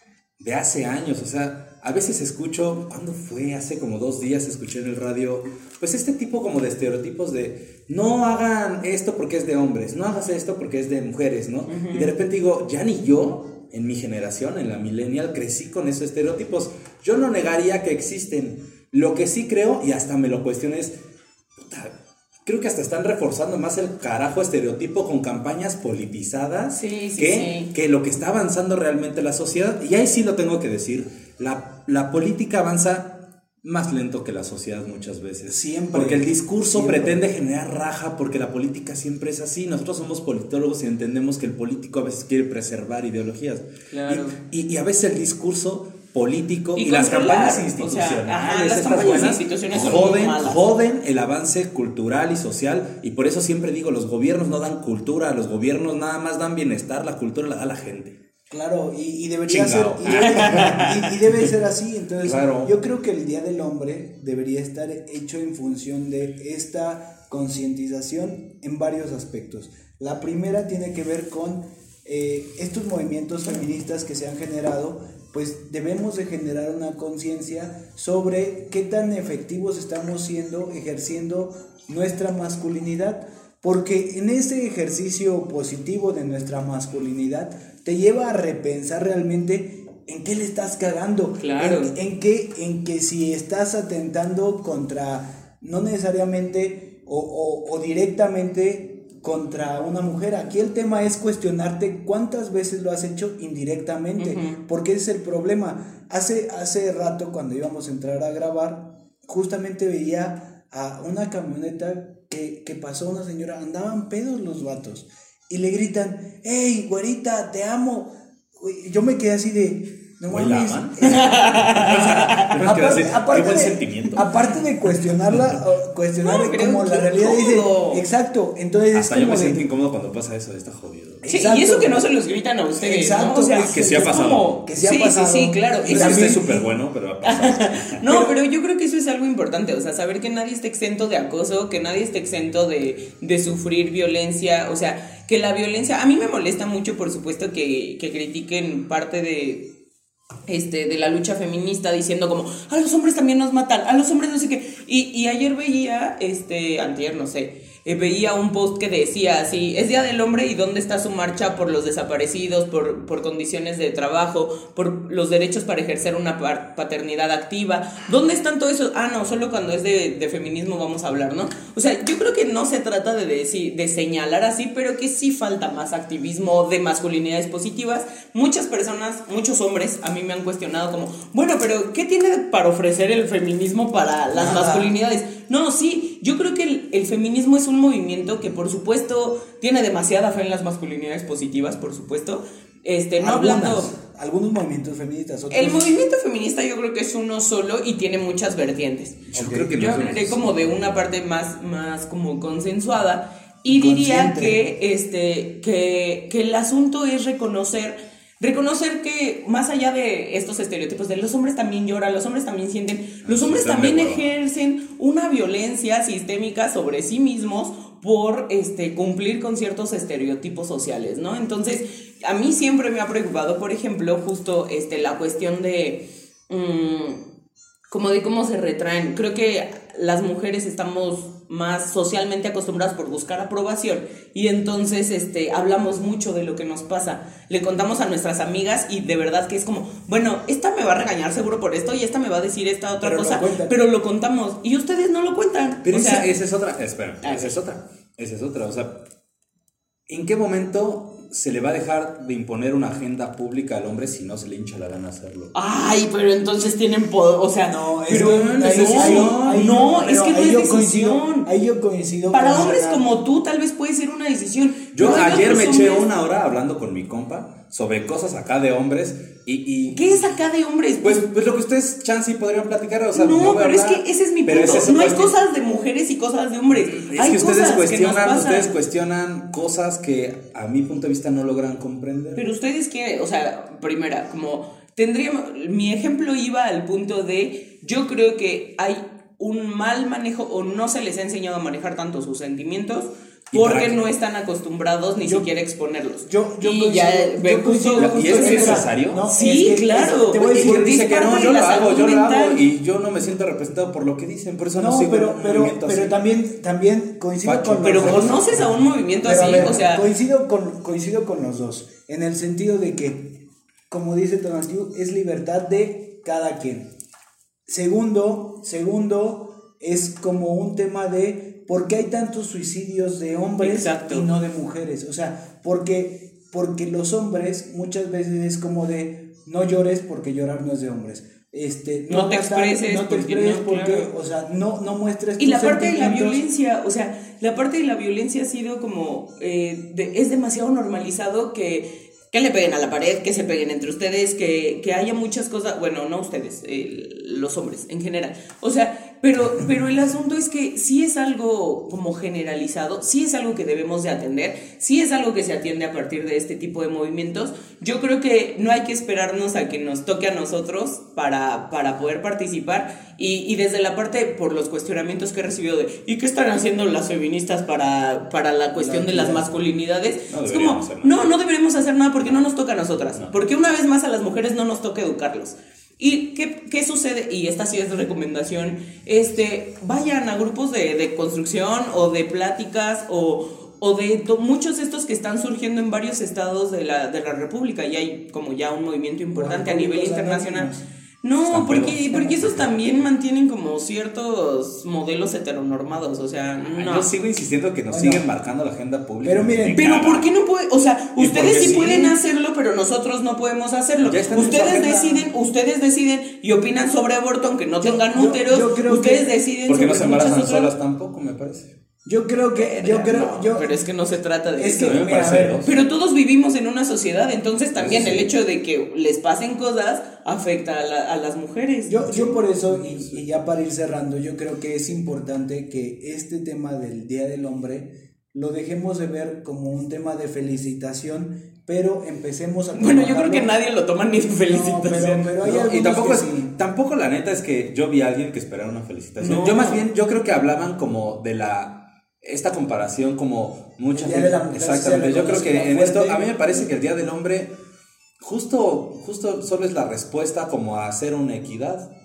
de hace años. O sea, a veces escucho, ¿cuándo fue? Hace como dos días escuché en el radio, pues este tipo como de estereotipos de no hagan esto porque es de hombres, no hagas esto porque es de mujeres, ¿no? Y de repente digo, ya ni yo. En mi generación, en la millennial, crecí con esos estereotipos. Yo no negaría que existen. Lo que sí creo, y hasta me lo cuestioné, es, puta, creo que hasta están reforzando más el carajo estereotipo con campañas politizadas Sí, sí, que, sí. que lo que está avanzando realmente la sociedad. Y ahí sí lo tengo que decir, la, la política avanza más lento que la sociedad muchas veces. Siempre. Porque el discurso Siempre. pretende generar raja, porque la política siempre es así. Nosotros somos politólogos y entendemos que el político a veces quiere preservar ideologías. Claro. Y, y- y a veces el discurso político y, Y las campañas o sea, institucionales, ajá, las estas campañas institucionales joden, el avance cultural y social y por eso siempre digo, los gobiernos no dan cultura, los gobiernos nada más dan bienestar, la cultura la da la gente. Claro, y, y debería ser, y debe, y- y debe ser así. Entonces, Claro. yo creo que el Día del Hombre debería estar hecho en función de esta concientización en varios aspectos. La primera tiene que ver con eh, estos movimientos feministas que se han generado, pues debemos de generar una conciencia sobre qué tan efectivos estamos siendo ejerciendo nuestra masculinidad. Porque en ese ejercicio positivo de nuestra masculinidad te lleva a repensar realmente en qué le estás cagando. Claro. En, en que, en que si estás atentando contra, no necesariamente o, o- o directamente contra una mujer. Aquí el tema es cuestionarte cuántas veces lo has hecho indirectamente. Porque ese es el problema. Hace, hace rato cuando íbamos a entrar a grabar, justamente veía a una camioneta que, que pasó una señora, andaban pedos los vatos, y le gritan, hey, güerita, te amo. Yo me quedé así de, no Güey, ¿la mames. aparte, qué aparte buen de, sentimiento. aparte de cuestionarla, cuestionar No, pero como la realidad dice, exacto, entonces Hasta es yo me de- siento incómodo cuando pasa eso, está jodido. Sí, Exacto. y eso que no se los gritan a ustedes, Exacto, ¿no? O sea, es que sí ha pasado. como- Que sí ha sí, pasado. sí, sí, claro. Y también- es súper bueno, pero ha pasado. No, pero yo creo que eso es algo importante, o sea, saber que nadie está exento de acoso, que nadie está exento de, de sufrir violencia, o sea, que la violencia, a mí me molesta mucho, por supuesto, que, que critiquen parte de, este, de la lucha feminista diciendo como, a los hombres también nos matan, a los hombres no sé qué, y, y ayer veía, este, antier, no sé, eh, veía un post que decía así, es Día del Hombre y dónde está su marcha por los desaparecidos, por, por condiciones de trabajo, por los derechos para ejercer una paternidad activa, ¿dónde están todo eso? Ah, no, solo cuando es de, de feminismo vamos a hablar, ¿no? O sea, yo creo que no se trata de, decir, de señalar así, pero que sí falta más activismo de masculinidades positivas. Muchas personas, muchos hombres, a mí me han cuestionado como, bueno, pero ¿qué tiene para ofrecer el feminismo para las Nada. masculinidades? No, sí, yo creo que el, el feminismo es un movimiento que por supuesto tiene demasiada fe en las masculinidades positivas, por supuesto. Este, no algunas, hablando... algunos movimientos feministas, otros- El movimiento feminista yo creo que es uno solo y tiene muchas vertientes. Yo creo que Yo hablaré como de una parte más, más como consensuada y diría Consciente. que, este, que, que el asunto es reconocer, reconocer que más allá de estos estereotipos de los hombres también lloran, los hombres también sienten, los Sí, hombres también ejercen una violencia sistémica sobre sí mismos por este, cumplir con ciertos estereotipos sociales, ¿no? Entonces, a mí siempre me ha preocupado, por ejemplo, justo este, la cuestión de... mm, como de cómo se retraen. Creo que las mujeres estamos más socialmente acostumbradas por buscar aprobación y entonces este hablamos mucho de lo que nos pasa. Le contamos a nuestras amigas y de verdad que es como, bueno, esta me va a regañar seguro por esto y esta me va a decir esta otra Pero cosa, pero lo contamos y ustedes no lo cuentan. Pero O sea, esa, esa es otra, espera, Ah, esa sí. es otra, esa es otra, o sea, ¿en qué momento se le va a dejar de imponer una agenda pública al hombre si no se le hincha la gana hacerlo? Ay, pero entonces tienen poder, o sea, No, es pero no, es decisión. ahí- ahí- no, es que no es decisión. coincido- ahí yo coincido Para hombres como tú, tal vez puede ser una decisión. Yo ayer me eché una hora hablando con mi compa sobre cosas acá de hombres y... y ¿Qué es acá de hombres? pues, pues lo que ustedes, chance, y podrían platicar, o sea, no, a pero es que ese es mi punto. es no hay cosas de mujeres y cosas de hombres. Es hay que ustedes que cuestionan, ustedes cuestionan cosas que a mi punto de vista no logran comprender. Pero ustedes quieren, o sea, primera, como tendríamos, mi ejemplo iba al punto de, yo creo que hay un mal manejo o no se les ha enseñado a manejar tanto sus sentimientos porque no están acostumbrados ni Yo- siquiera a exponerlos. Yo, yo y ya, yo justo- justo ¿Y es necesario? No, Sí, es que- claro. Te voy a decir, dice que no, yo lo la hago, yo lo hago y yo no me siento representado por lo que dicen, por eso no, no, sigo pero, un pero, movimiento pero así. también, también coincido Facho. con Pero conoces a un movimiento así, ver, o sea, coincido con, coincido con los dos, en el sentido de que, como dice Tonatiu, es libertad de cada quien. Segundo, segundo, es como un tema de por qué hay tantos suicidios de hombres Exacto. y no de mujeres. O sea, porque, porque los hombres muchas veces es como de no llores porque llorar no es de hombres. Este, No te hagas tal- expreses no te porque expreses no, porque, claro. o sea, no, no muestres Y tus la parte de la violencia, o sea, la parte de la violencia ha sido como, eh, de- es demasiado normalizado que, que le peguen a la pared, que se peguen entre ustedes, que, que haya muchas cosas, bueno, no ustedes, eh, los hombres en general. O sea, pero, pero el asunto es que sí es algo como generalizado, sí es algo que debemos de atender, sí es algo que se atiende a partir de este tipo de movimientos. Yo creo que no hay que esperarnos a que nos toque a nosotros para, para poder participar y, y desde la parte por los cuestionamientos que he recibido de ¿y qué están haciendo las feministas para, para la cuestión de las masculinidades? No es como, no, no deberíamos hacer nada porque no nos toca a nosotras, porque una vez más a las mujeres no nos toca educarlos. ¿Y qué, qué sucede? Y esta sí es recomendación, este, vayan a grupos de, de construcción o de pláticas o, o de muchos de estos que están surgiendo en varios estados de la, de la República y hay como ya un movimiento importante a nivel internacional. Anónimos. No, porque, porque esos también mantienen como ciertos modelos heteronormados, o sea, no. Yo sigo insistiendo que nos Bueno. siguen marcando la agenda pública. Pero miren, Pero. ¿por qué no puede? O sea, ¿Y ustedes sí sí? pueden hacerlo, pero nosotros no podemos hacerlo. Ustedes deciden, ustedes deciden y opinan sobre aborto aunque no tengan yo- úteros. yo creo ustedes que- deciden Porque no se embarazan solas tampoco, me parece. Yo creo que, yo creo, No, yo, pero es que no se trata de es eso. que, mira, ver, dos. Pero todos vivimos en una sociedad, entonces también Sí, sí. el hecho de que les pasen cosas afecta a, la- a las mujeres. Yo, yo por eso, y, y ya para ir cerrando, yo creo que es importante que este tema del Día del Hombre lo dejemos de ver como un tema de felicitación, pero empecemos a bueno, yo creo que nadie lo toma ni de No, felicitación. pero, pero hay y tampoco que es, sí. tampoco la neta es que yo vi a alguien que esperaba una felicitación. No. Yo más bien, yo creo que hablaban como de la esta comparación como mucha Mujer Exactamente. Yo creo que en esto a mí me parece que el Día del Hombre justo justo solo es la respuesta como a hacer una equidad,